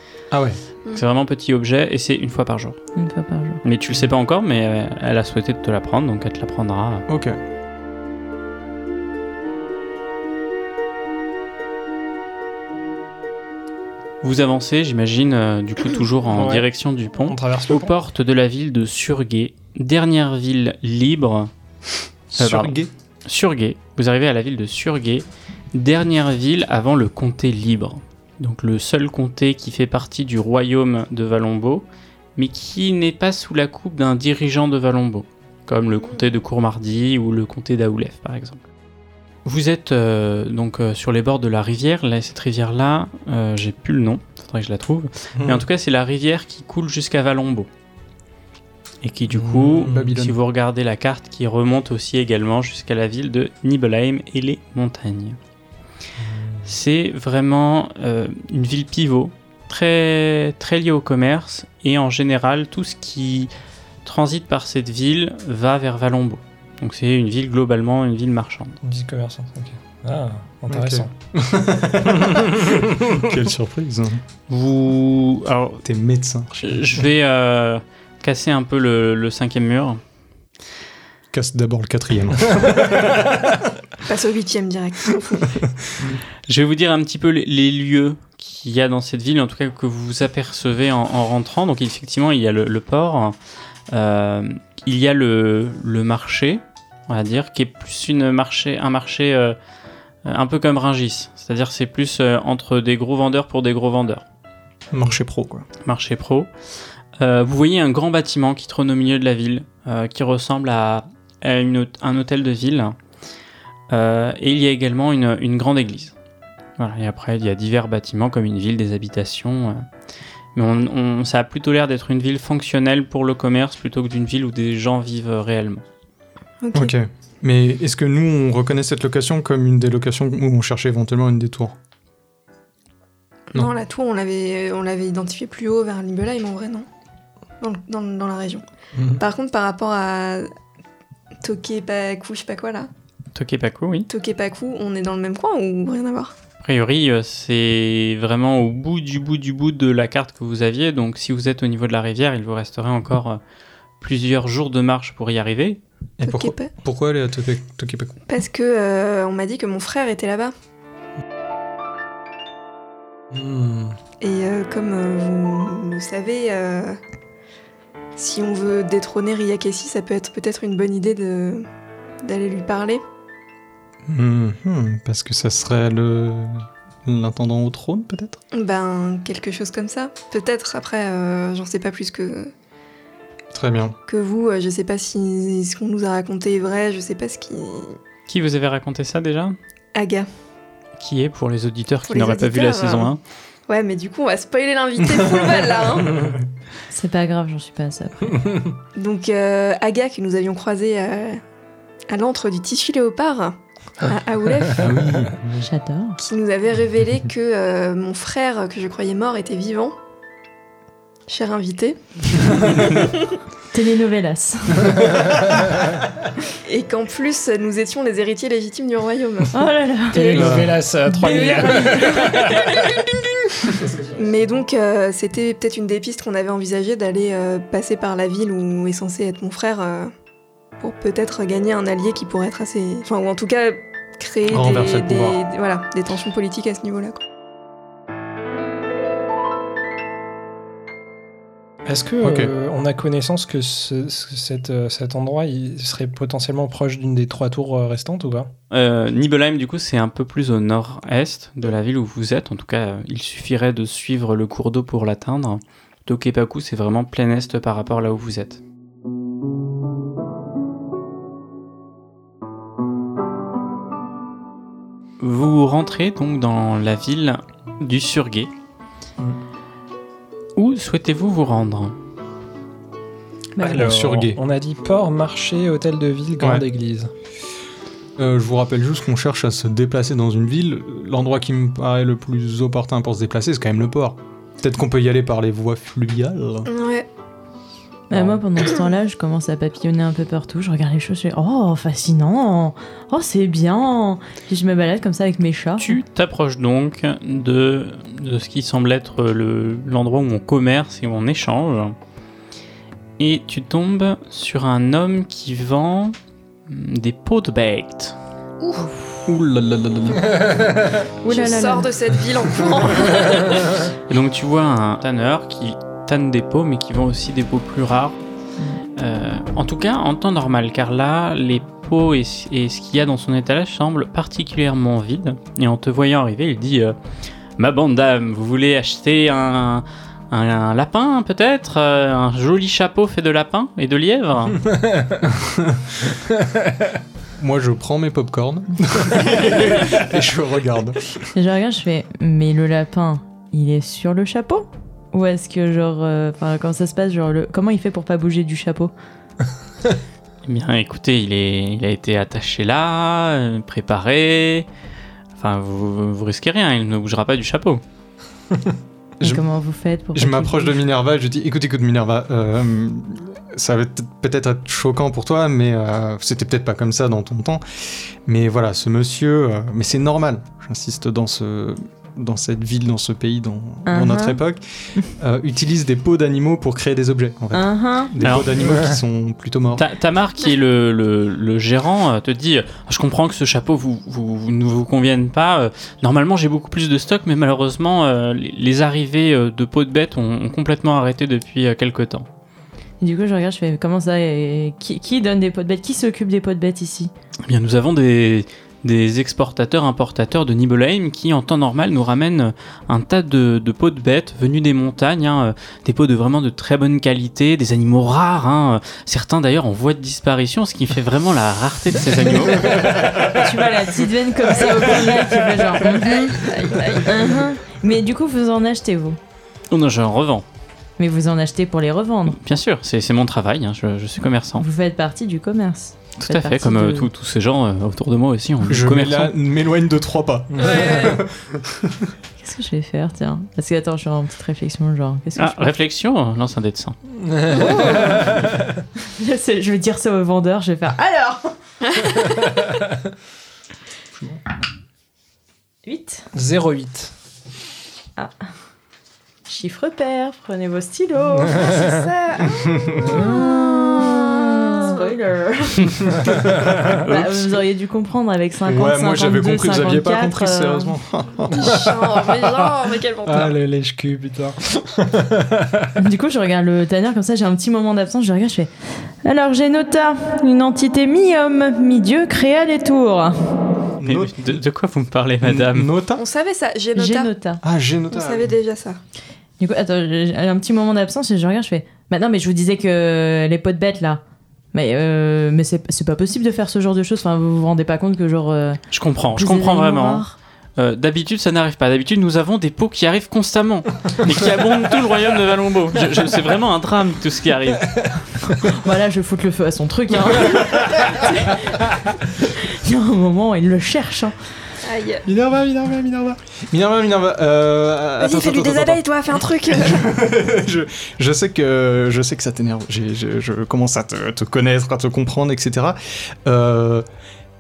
ah ouais. Mm. C'est vraiment petit objet et c'est une fois par jour. Une fois par jour. Mais tu le sais pas encore, mais euh, elle a souhaité te l'apprendre, donc elle te l'apprendra. Ok. Vous avancez, j'imagine, euh, du coup toujours en Ouais. direction du pont. On traverse le Aux pont. portes de la ville de Surgay, dernière ville libre. Euh, pardon. Surgay. Surgay, vous arrivez à la ville de Surgay, dernière ville avant le comté libre. Donc le seul comté qui fait partie du royaume de Valombo, mais qui n'est pas sous la coupe d'un dirigeant de Valombo, comme le comté de Courmardy ou le comté d'Aoulef par exemple. Vous êtes euh, donc euh, sur les bords de la rivière, là, cette rivière-là, euh, j'ai plus le nom, faudrait que je la trouve, Hmm. Mm. mais en tout cas c'est la rivière qui coule jusqu'à Valombo. Et qui du coup, Mmh, Babylone. si vous regardez la carte, qui remonte aussi également jusqu'à la ville de Nibelheim et les montagnes. C'est vraiment euh, une ville pivot, très, très liée au commerce, et en général, tout ce qui transite par cette ville va vers Valombo. Donc c'est une ville globalement, une ville marchande. On dit commerçant. ok. Ah, intéressant. Quelle surprise. Vous... Alors, T'es médecin. je je vais euh, casser un peu le- le cinquième mur. Casse d'abord le quatrième. Passe au 8 direct. Je vais vous dire un petit peu les, les lieux qu'il y a dans cette ville, en tout cas que vous apercevez en, en rentrant. Donc effectivement, il y a le, le port, euh, il y a le, le marché, on va dire, qui est plus une marché, un marché euh, un peu comme Ringis. C'est-à-dire c'est plus euh, entre des gros vendeurs pour des gros vendeurs. Marché pro, quoi. Marché pro. Euh, vous voyez un grand bâtiment qui trône au milieu de la ville, euh, qui ressemble à, à une hôt- un hôtel de ville. Euh, et il y a également une, une grande église. Voilà, et après, il y a divers bâtiments comme une ville, des habitations. euh. Mais on- on- ça a plutôt l'air d'être une ville fonctionnelle pour le commerce plutôt que d'une ville où des gens vivent euh, réellement. Ok. Mais est-ce que nous, on reconnaît cette location comme une des locations où on cherchait éventuellement une des tours Non. Non, la tour, on l'avait, euh, on l'avait identifiée plus haut vers Nibelheim en vrai, non dans, le- dans, le- dans la région. Mhm. Par contre, par rapport à Tokepaku, je sais pas quoi là, Tokepaku, oui. Tokepaku, on est dans le même coin ou rien à voir A priori, euh, c'est vraiment au bout du bout du bout de la carte que vous aviez. Donc, si vous êtes au niveau de la rivière, il vous resterait encore euh, plusieurs jours de marche pour y arriver. Et pourquoi, Tokepe. pourquoi aller à Toke- Tokepeku Parce que euh, on m'a dit que mon frère était là-bas. Hmm. Et euh, comme euh, vous le savez, euh, si on veut détrôner Ryakeshi, ça peut être peut-être une bonne idée de d'aller lui parler. Hmm, hmm, Parce que ça serait le l'intendant au trône, peut-être Ben, quelque chose comme ça. Peut-être, après, euh, j'en sais pas plus que, Très bien. que vous. Euh, Je sais pas si ce qu'on nous a raconté est vrai, je sais pas ce qui... Qui vous avait raconté ça déjà Aga. Qui est pour les auditeurs Pour qui les n'auraient pas vu la auditeurs, saison euh, 1 Ouais, mais du coup, on va spoiler l'invité full mal, là, hein C'est pas grave, j'en suis pas à ça. Donc, euh, Aga, que nous avions croisé à, à l'antre du tissu léopard, à Aoulef, Ah oui. J'adore. qui nous avait révélé que euh, mon frère, que je croyais mort, était vivant. Cher invité. Telenovelas. Et qu'en plus, nous étions les héritiers légitimes du royaume. Oh là là. Et euh, le Vélas euh, à 3000. Mais donc, euh, c'était peut-être une des pistes qu'on avait envisagé d'aller euh, passer par la ville où est censé être mon frère euh, pour peut-être gagner un allié qui pourrait être assez. Enfin, ou en tout cas créer Ah, Renverser des, le pouvoir. des- voilà, des tensions politiques à ce niveau-là. quoi. Est-ce que Ok. euh, on a connaissance que ce- ce- cet, euh, cet endroit il serait potentiellement proche d'une des trois tours euh, restantes ou pas Euh, Nibelheim, du coup, c'est un peu plus au nord-est de la ville où vous êtes. En tout cas, euh, il suffirait de suivre le cours d'eau pour l'atteindre. Tokepaku, c'est vraiment plein est par rapport là où vous êtes. Vous rentrez donc dans la ville du Surguet. Où souhaitez-vous vous rendre Bah, Alors, sur Gay. On a dit port, marché, hôtel de ville, grande Ouais. église. Euh, je vous rappelle juste qu'on cherche à se déplacer dans une ville. L'endroit qui me paraît le plus opportun pour se déplacer, c'est quand même le port. Peut-être qu'on peut y aller par les voies fluviales. Ouais. bah, moi, pendant ce temps-là, je commence à papillonner un peu partout. Je regarde les choses. Je fais Oh, fascinant. Oh, c'est bien. Puis je me balade comme ça avec mes chats. Tu t'approches donc de, de ce qui semble être le- l'endroit où on commerce et où on échange. Et tu tombes sur un homme qui vend hum, des pots de baked. Ouh là là là là là. Ouh là je là là. sors de cette ville en courant. Et donc tu vois un tanneur qui tanne des pots mais qui vend aussi des pots plus rares. Euh, en tout cas en temps normal car là les pots et, et ce qu'il y a dans son étalage semblent particulièrement vides. Et en te voyant arriver il dit euh, Ma bande d'âmes, vous voulez acheter un, un- un lapin peut-être Euh, Un joli chapeau fait de lapin et de lièvre Moi, je prends mes popcorn et je regarde. Et je regarde, je fais Mais le lapin, il est sur le chapeau Ou est-ce que, genre, euh, enfin, quand ça se passe, genre, le... comment il fait pour pas bouger du chapeau Eh bien, écoutez, il, est, il a été attaché là, euh, préparé. Enfin, vous, vous- vous risquez rien, il ne bougera pas du chapeau. Et Je- Comment vous faites pour. pas Je qu'il m'approche de bouge Minerva et je dis Écoute, écoute, Minerva, euh, ça va peut- peut-être être choquant pour toi, mais euh, c'était peut-être pas comme ça dans ton temps. Mais voilà, ce monsieur, euh, mais c'est normal, j'insiste, dans, ce, dans cette ville, dans ce pays, dans, dans Mhm. notre époque, euh, utilise des peaux d'animaux pour créer des objets, en fait. Hein, hein. Des Alors- euh, peaux d'animaux qui sont plutôt morts. Ta, Tamar, qui est le, le- le gérant, euh, te dit euh, Je comprends que ce chapeau vous, vous- vous- ne vous convienne pas. euh, Normalement, j'ai beaucoup plus de stock, mais malheureusement, euh, les, les arrivées euh, de peaux de bêtes ont, ont complètement arrêté depuis euh, quelque temps. Et Du coup, je regarde, je fais Comment ça et qui, qui donne des pots de bêtes Qui s'occupe des pots de bêtes ici Eh bien, nous avons des, des exportateurs, importateurs de Nibelheim qui, en temps normal, nous ramènent euh, un tas de, de peaux de bêtes venues des montagnes, hein, euh, des peaux de vraiment de très bonne qualité, des animaux rares. hein, euh, Certains d'ailleurs en voie de disparition, ce qui fait vraiment la rareté de ces animaux. Tu vois la petite veine comme ça au coin de l'œil qui fait genre. Hum, hum, hum, hum. Mais du coup, vous en achetez, vous Oh non, j'en revends. Mais vous en achetez pour les revendre. Bien sûr, c'est c'est mon travail, hein, je, je suis commerçant. Vous faites partie du commerce. Vous Tout faites à fait, partie comme de- euh, tous- tous ces gens euh, autour de moi aussi, on Je est commerçant. m'éla- m'éloigne de trois pas. Qu'est-ce que je vais faire, tiens Parce que attends, je suis en petite réflexion, genre. Qu'est-ce que Ah, réflexion, lance un dé de 100. je, fais C'est- je vais dire ça au vendeur, je vais faire. Alors 8. 08. Chiffre Ah, pair, prenez vos stylos. C'est ça. Ah. Spoiler Bah, Vous auriez dû comprendre avec 50, ouais, moi j'avais 52, compris, vous aviez pas 54, compris, euh, sérieusement. Genre, mais genre, mais quel menteur. le lèche cul, putain. euh. Du coup, je regarde le tanner comme ça, j'ai un petit moment d'absence, je regarde, je fais Alors, j'ai Nota, une entité mi-homme, mi-dieu créa les tours. Mais No- de, de quoi vous me parlez, madame Nota On savait ça, j'ai J'ai noté. Nota. Ah, j'ai Nota. On savait déjà ça. Du coup, attends, j'ai j'ai un petit moment d'absence et je regarde, je fais Bah non, mais je vous disais que les pots de bêtes là. Mais, euh, mais c'est c'est pas possible de faire ce genre de choses. Enfin, vous vous rendez pas compte que genre. euh, Je comprends, je vous comprends avez vraiment. noir. Euh, D'habitude, ça n'arrive pas. D'habitude, nous avons des pots qui arrivent constamment et qui abondent tout le royaume de Valombo. Je- je- C'est vraiment un drame tout ce qui arrive. hein. Voilà, Bah je foute le feu à son truc. hein. il y a un moment, il le cherche. hein. Aïe. Minerva, Minerva, Minerva. Minerva, Minerva. Euh, attends, Vas-y, fais-lui attends, des attends, abeilles, toi, fais un truc. je, je sais que je sais que ça t'énerve. J'ai- Je, je commence à te, te connaître, à te comprendre, etc. Euh,